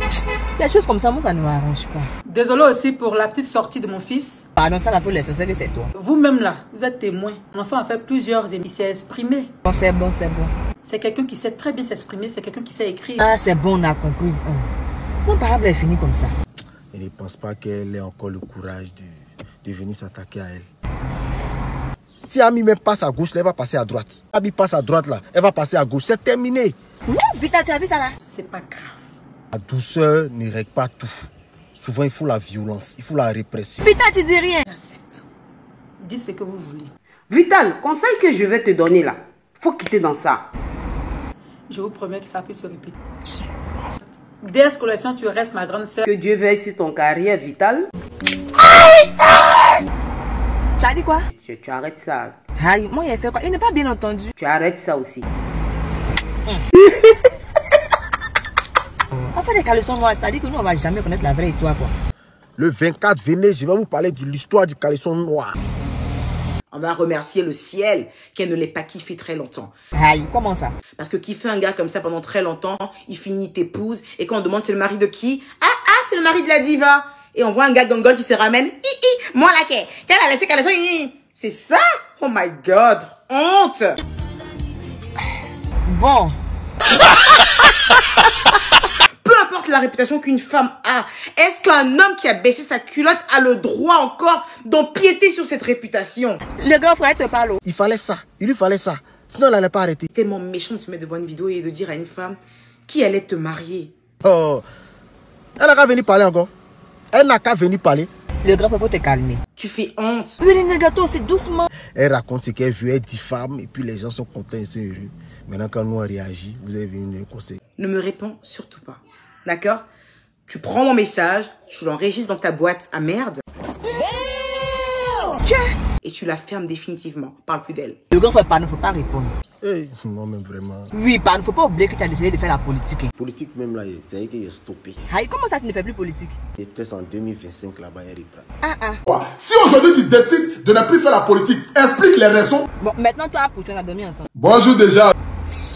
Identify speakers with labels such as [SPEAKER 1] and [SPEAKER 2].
[SPEAKER 1] Des choses comme ça, moi, ça ne m'arrange pas.
[SPEAKER 2] Désolé aussi pour la petite sortie de mon fils.
[SPEAKER 1] Pardon, ça, la faut l'essentiel que c'est toi.
[SPEAKER 2] Vous-même là, vous êtes témoin. Mon enfant a fait plusieurs émissions. Il s'est exprimé.
[SPEAKER 1] Bon, c'est bon, c'est bon.
[SPEAKER 2] C'est quelqu'un qui sait très bien s'exprimer. C'est quelqu'un qui sait écrire.
[SPEAKER 1] Ah, c'est bon, on a compris. Hum. Mon parable est fini comme ça.
[SPEAKER 3] Elle ne pense pas qu'elle ait encore le courage de, de venir s'attaquer à elle. Si Ami même passe à gauche, là, elle va passer à droite. Ami passe à droite là, elle va passer à gauche. C'est terminé.
[SPEAKER 1] Non, Vita, tu as vu ça là?
[SPEAKER 2] C'est pas grave.
[SPEAKER 3] La douceur ne règle pas tout. Souvent, il faut la violence, il faut la répression.
[SPEAKER 1] Vita, tu dis rien.
[SPEAKER 2] J'accepte. Dites ce que vous voulez.
[SPEAKER 4] Vital, conseil que je vais te donner là, faut quitter dans ça.
[SPEAKER 2] Je vous promets que ça peut se répéter. Déscolation, tu restes ma grande soeur.
[SPEAKER 4] Que Dieu veille sur ton carrière, Vital.
[SPEAKER 1] Tu as dit quoi?
[SPEAKER 4] Tu, tu arrêtes ça.
[SPEAKER 1] Aïe, moi, il a fait quoi? Il n'est pas bien entendu.
[SPEAKER 4] Tu arrêtes ça aussi.
[SPEAKER 1] On fait des caleçons noirs, c'est-à-dire que nous, on va jamais connaître la vraie histoire, quoi.
[SPEAKER 3] Le 24, venez, je vais vous parler de l'histoire du caleçon noir.
[SPEAKER 5] On va remercier le ciel qu'elle ne l'ait pas kiffé très longtemps.
[SPEAKER 1] Aïe, comment ça?
[SPEAKER 5] Parce que kiffer un gars comme ça pendant très longtemps, il finit t'épouse. Et quand on demande c'est le mari de qui? Ah, ah, c'est le mari de la diva. Et on voit un gars gongol qui se ramène. Hi, hi, moi la qu'elle qu'elle a laissé? Laissé. C'est ça? Oh my god. Honte
[SPEAKER 1] Bon,
[SPEAKER 5] la réputation qu'une femme a, est-ce qu'un homme qui a baissé sa culotte a le droit encore d'empiéter sur cette réputation?
[SPEAKER 1] Le grand frère te parle.
[SPEAKER 3] Il fallait ça, il lui fallait ça. Sinon, elle n'allait pas arrêter.
[SPEAKER 5] Tellement méchant de se mettre devant une vidéo et de dire à une femme qui allait te marier.
[SPEAKER 3] Oh, elle n'a qu'à venir parler encore. Elle n'a qu'à venir parler.
[SPEAKER 1] Le grand frère, faut te calmer.
[SPEAKER 5] Tu fais honte.
[SPEAKER 1] Oui, les gâteaux, c'est doucement.
[SPEAKER 3] Elle raconte ce qu'elle veut, elle diffame, et puis les gens sont contents, ils sont heureux. Maintenant, quand nous on réagit, vous avez vu un conseil.
[SPEAKER 5] Ne me réponds surtout pas. D'accord? Tu prends mon message, tu l'enregistres dans ta boîte à merde. Et tu la fermes définitivement. Parle plus d'elle.
[SPEAKER 1] Le grand frère, pardon, faut pas répondre.
[SPEAKER 3] Hey, moi même vraiment.
[SPEAKER 1] Oui, pardon, faut pas oublier que tu as décidé de faire la politique. hein.
[SPEAKER 3] Politique même là, c'est elle qui est stoppé.
[SPEAKER 1] Aïe, comment ça, tu ne fais plus politique?
[SPEAKER 3] Et peut-être en 2025 là-bas, reprend.
[SPEAKER 1] Ah, ah.
[SPEAKER 6] Si aujourd'hui tu décides de ne plus faire la politique, explique les raisons.
[SPEAKER 1] Bon, maintenant, toi, pour tu on a dormi ensemble.
[SPEAKER 6] Bonjour déjà.